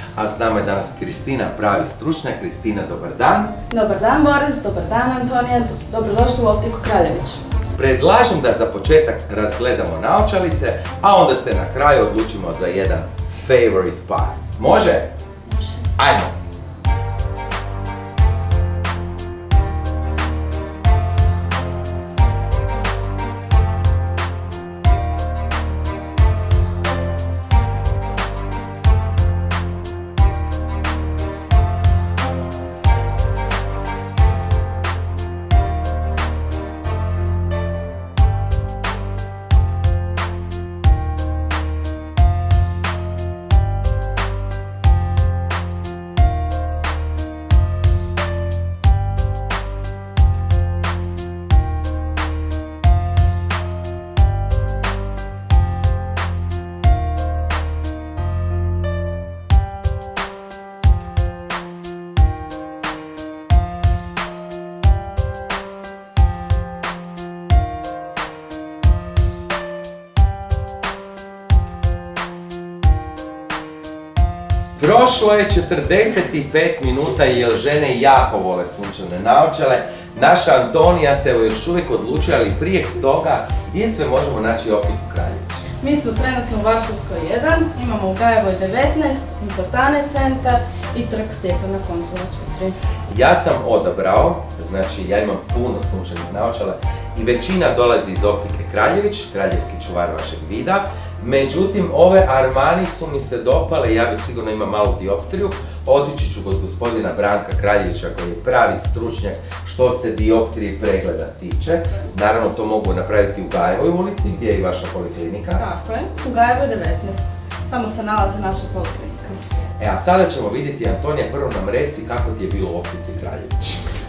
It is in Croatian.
A s nama je danas Kristina, pravi stručnjak. Kristina, dobar dan. Dobar dan Boris, dobar dan Antonija, dobrodošli u Optiku Kraljević. Predlažem da za početak razgledamo naočalice, a onda se na kraju odlučimo za jedan favorite par. Može? Može. Ajmo! Prošlo je 45 minuta jer žene jako vole sunčane naočale. Naša Antonija se evo još uvijek odlučuje, ali prije toga gdje sve možemo naći optiku Kraljević? Mi smo trenutno u Varšavskoj 1, imamo u Gajevoj 19, Importane centar i trg Stjepana Konzula 4. Ja sam odabrao, znači ja imam puno sunčanih naočala i većina dolazi iz optike Kraljević, kraljevski čuvar vašeg vida. Međutim, ove Armani su mi se dopale, ja bih sigurno imao malu dioptriju. Otići ću kod gospodina Branka Kraljevića koji je pravi stručnjak što se dioptrije pregleda tiče. Naravno, to mogu napraviti u Gajevoj ulici, gdje je i vaša poliklinika. Tako je, u Gajevoj 19. Tamo se nalazi naša poliklinika. E, a sada ćemo vidjeti, Antonija, prvo nam reci kako ti je bilo u optici Kraljević.